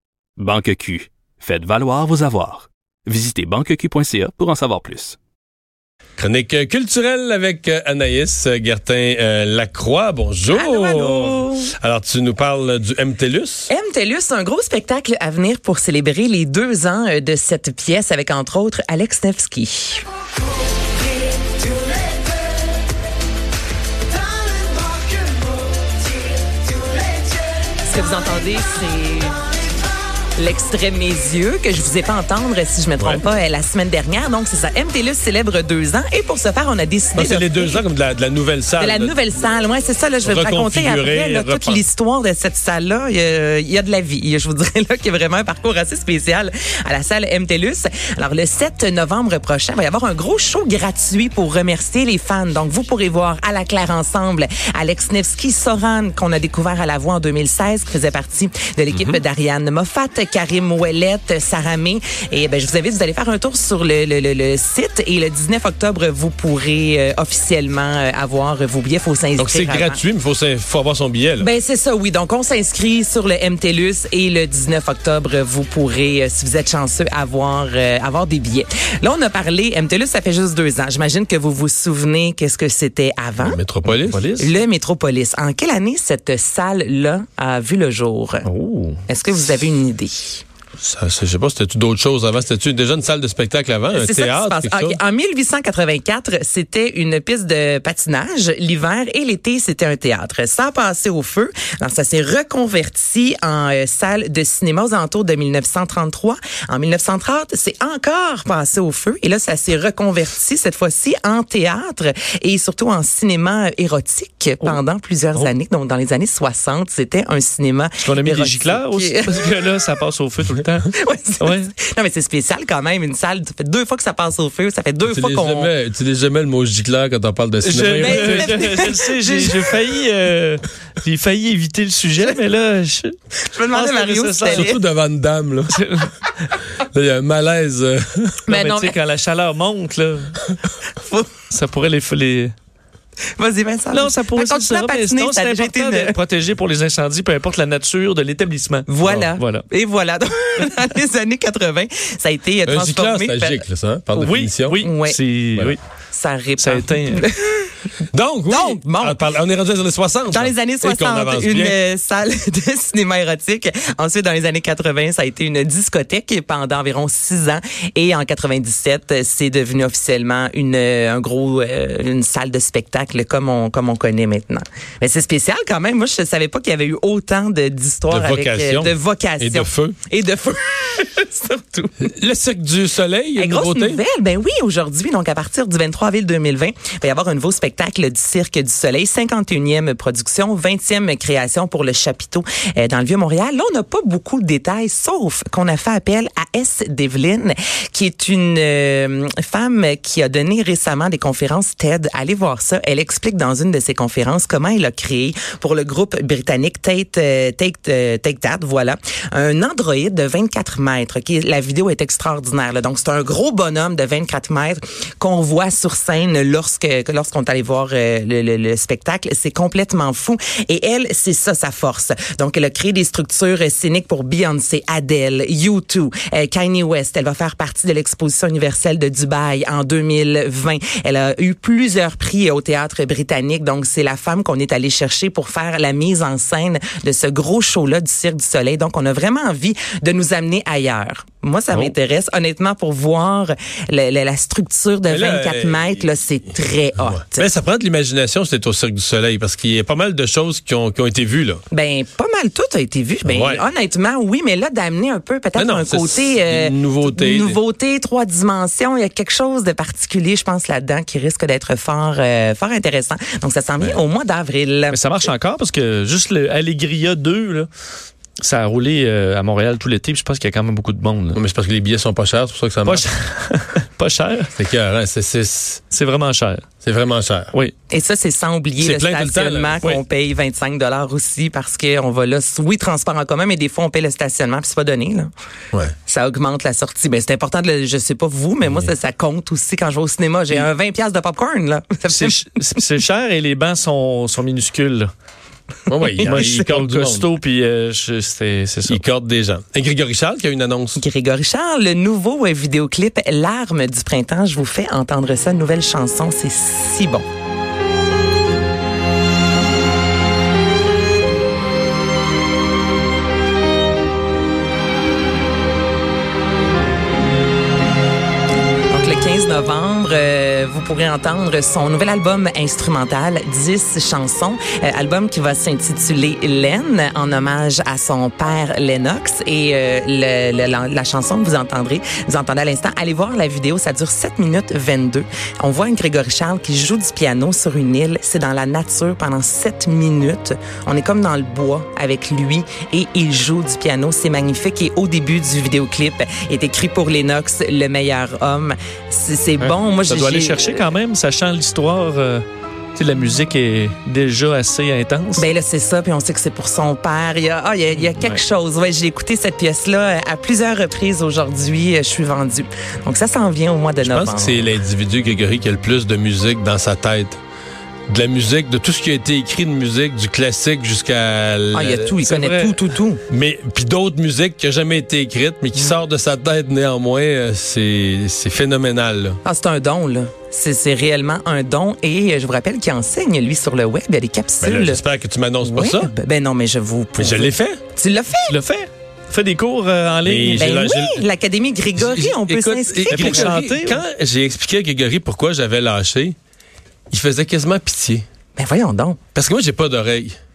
Banque Q. Faites valoir vos avoirs. Visitez banqueq.ca pour en savoir plus. Chronique culturelle avec euh, Anaïs Gertin-Lacroix. Bonjour. Allô, allô. Alors, tu nous parles du MTLUS. MTLUS, c'est un gros spectacle à venir pour célébrer les deux ans euh, de cette pièce avec, entre autres, Alex Nevsky. Ce que vous entendez, c'est l'extrait Mes yeux que je vous ai pas entendre, si je me trompe Ouais. pas, euh, la semaine dernière. Donc, c'est ça. MTLUS célèbre deux ans et pour ce faire, on a décidé Ah, c'est les d'offrir- deux ans comme de la, de la nouvelle salle. de la là. nouvelle salle, ouais, c'est ça. Là, je vais vous raconter Reconfigurer, après là, toute repen- l'histoire de cette salle-là. Il y, a, il y a de la vie. Je vous dirais là qu'il y a vraiment un parcours assez spécial à la salle MTLUS. Alors le 7 novembre prochain, il va y avoir un gros show gratuit pour remercier les fans. Donc vous pourrez voir à la claire ensemble Alex Nevsky, Soran qu'on a découvert à la voix en 2016, qui faisait partie de l'équipe Mhm. d'Ariane Moffat, Karim Ouellette, Sarah May. Et ben je vous invite, vous allez faire un tour sur le, le- le- le site et le 19 octobre vous pourrez euh, officiellement euh, avoir vos billets. Faut s'inscrire. Donc, c'est avant. gratuit, mais il faut, s'in- faut avoir son billet. là. Ben c'est ça, oui. Donc on s'inscrit sur le MTLUS et le 19 octobre, vous pourrez, euh, si vous êtes chanceux, avoir euh, avoir des billets. Là, on a parlé MTLUS, ça fait juste deux ans. J'imagine que vous vous souvenez qu'est-ce que c'était avant. Métropolis. Le Métropolis. En quelle année cette salle-là a vu le jour? Oh. Est-ce que vous avez une idée? Ça, c'est- je sais pas, c'était-tu d'autres choses avant? C'était-tu déjà une salle de spectacle avant? Un C'est ça qui se théâtre? passe. quelque Ah, chose? ok. En 1884, c'était une piste de patinage l'hiver et l'été, c'était un théâtre. Ça a passé au feu. Alors, ça s'est reconverti en euh, salle de cinéma aux alentours de 1933. En 1930, c'est encore passé au feu. Et là, ça s'est reconverti cette fois-ci en théâtre et surtout en cinéma euh, érotique Oh. pendant plusieurs années. Donc, dans les années 60, c'était un cinéma Puis On a mis des érotique. giclards aussi, parce que là, ça passe au feu tout le temps. Ouais, c'est- Ouais. Non, mais c'est spécial quand même. Une salle, ça fait deux fois que ça passe au feu. Ça fait deux Tu fois dis qu'on... jamais, tu dis jamais le mot gicleur quand on parle de Je, cinéma. Mais- je- je- je le sais, j'ai j'ai failli, euh, j'ai failli éviter le sujet, mais là, je, Je me demandais, pense que Mario, si Ah, nécessaire. t'allais- Surtout devant une dame, là. Là, Il y a un malaise. euh. Mais Non, mais non, tu sais, mais- quand la chaleur monte, là, ça pourrait les, les- Vas-y, Vincent. Non, ça pourrait Fait que ça, Ah, continue à mais patiner, sinon, ça a c'est déjà été important une- de protéger pour les incendies, peu importe la nature de l'établissement. Voilà. Bon, voilà. Et voilà. Dans les années 80, ça a été euh, Un gicleur, transformé. c'est un par- gicle, ça, hein, par Oui, définition. oui, Ouais. Ah. c'est- Voilà. oui, Ça répand. ça a éteint. Donc, oui. Donc, bon. on, parle- on est rendu dans les années 60. Dans là. les années Et qu'on 60, avance une bien. euh, salle de cinéma érotique. Ensuite, dans les années 80, ça a été une discothèque pendant environ six ans. Et en 97, euh, c'est devenu officiellement une euh, un gros euh, une salle de spectacle comme on comme on connaît maintenant. Mais c'est spécial quand même. Moi, je savais pas qu'il y avait eu autant de d'histoires De avec euh, vocations. de vocations Et de feu. et de feu surtout. Le cirque du soleil, euh, Hey, une grosse nouveauté. nouvelle, ben oui, aujourd'hui, donc à partir du 23 avril 2020, il va y avoir un nouveau spectacle du Cirque du Soleil, 51e production, 20e création pour le chapiteau euh, dans le Vieux-Montréal. Là, on n'a pas beaucoup de détails, sauf qu'on a fait appel à S. Devlin, qui est une euh, femme qui a donné récemment des conférences TED. Allez voir ça. Elle explique dans une de ses conférences comment elle a créé pour le groupe britannique Tate, euh, Take, euh, Take That, voilà, un androïde de 24 mètres. Qui, la vidéo est extraordinaire. là. Donc, c'est un gros bonhomme de 24 mètres qu'on voit sur scène lorsque que- lorsqu'on est allé voir euh, le, le- le spectacle. C'est complètement fou. Et elle, c'est ça sa force. Donc, elle a créé des structures euh, scéniques pour Beyoncé, Adele, U2, euh, Kanye West. Elle va faire partie de l'exposition universelle de Dubaï en 2020. Elle a eu plusieurs prix euh, au théâtre britannique. Donc, c'est la femme qu'on est allé chercher pour faire la mise en scène de ce gros show-là du Cirque du Soleil. Donc, on a vraiment envie de nous amener ailleurs. Moi, Oh. ça m'intéresse, honnêtement, pour voir le- le- la structure de Mais là, 24 euh, mètres. Là, c'est très hot. Mais Ben, ça prend de l'imagination, c'était au cirque du soleil, parce qu'il y a pas mal de choses qui ont, qui ont été vues, là. Ben, pas mal tout a été vu. Ben, Ouais. honnêtement, oui, mais là, d'amener un peu peut-être Non, non, un c'est- côté... euh, c'est une nouveauté. Nouveauté, trois dimensions. Il y a quelque chose de particulier, je pense, là-dedans qui risque d'être fort, euh, fort intéressant. Donc, ça s'en vient au mois d'avril. mais ça marche encore, parce que juste le Allegria 2, là, ça a roulé euh, à Montréal tout l'été, puis je pense qu'il y a quand même beaucoup de monde. là. Non, mais c'est parce que les billets sont pas chers, c'est pour ça que ça Pas marche. cher. pas cher. C'est écœurant, c'est- c'est C'est vraiment cher. c'est vraiment cher. Oui. Et ça, c'est sans oublier C'est le plein tout le temps, stationnement là. qu'on Oui. paye 25 aussi parce qu'on va là, oui, transport en commun, mais des fois, on paye le stationnement, puis c'est pas donné. Là. Ouais. Ça augmente la sortie. Mais c'est important, de le- je sais pas vous, mais moi, ça, ça compte aussi quand je vais au cinéma. J'ai un 20 piastres de popcorn. Là. Ça C'est fait- ch- c'est cher et les bancs sont, sont minuscules. là. Ouais, ouais, il, Moi, il je suis corde du monde. costaud, puis euh, je- c'est c'est ça. Il corde des gens. Et Grégory Charles qui a une annonce. Grégory Charles, le nouveau euh, vidéoclip L'arme du printemps, je vous fais entendre ça, une nouvelle chanson, c'est si bon. Donc, Le 15 novembre, euh, vous pourrez entendre son nouvel album instrumental, 10 chansons, euh, album qui va s'intituler Len, en hommage à son père Lennox. Et euh, le- le- la, la chanson que vous entendrez, vous entendez à l'instant, allez voir la vidéo, ça dure 7 minutes 22. On voit un Grégory Charles qui joue du piano sur une île, c'est dans la nature pendant 7 minutes. On est comme dans le bois avec lui et il joue du piano, c'est magnifique. Et au début du vidéoclip, est écrit pour Lennox, le meilleur homme. C'est c'est bon, moi Ça j'ai- doit aller j'ai- chercher quand même, sachant l'histoire. euh, tu sais, la musique est déjà assez intense. Ben là, c'est ça, puis on sait que c'est pour son père. Il y a, ah, il y a, il y a quelque chose. Ouais, j'ai écouté cette pièce-là euh, à plusieurs reprises aujourd'hui. euh, Je suis vendue. Donc ça s'en vient au mois de Je novembre. pense que c'est l'individu, Grégory, qui a le plus de musique dans sa tête. De la musique, de tout ce qui a été écrit de musique, du classique jusqu'à... ah, il y a la- tout, il c'est connaît vrai. tout, tout, tout. Mais puis d'autres musiques qui n'ont jamais été écrites, mais Mm. qui sortent de sa tête néanmoins, euh, c'est c'est phénoménal. là. Ah, c'est un don, là. C'est c'est réellement un don. Et euh, je vous rappelle qu'il enseigne, lui, sur le web. Il y a des Ben là, capsules. J'espère que tu m'annonces pas Web. ça. Ben non, mais je vous... Mais je l'ai fait. Tu l'as fait? Tu le fais? Fais des cours euh, en Mais ligne. j'ai la- Ben oui, j'ai- l'Académie Grégory, on peut Écoute, s'inscrire. hein? Grégory, pour chanter, Quand j'ai expliqué à Grégory pourquoi j'avais lâché, il faisait quasiment pitié. Ben voyons donc. Parce que moi, j'ai pas d'oreille.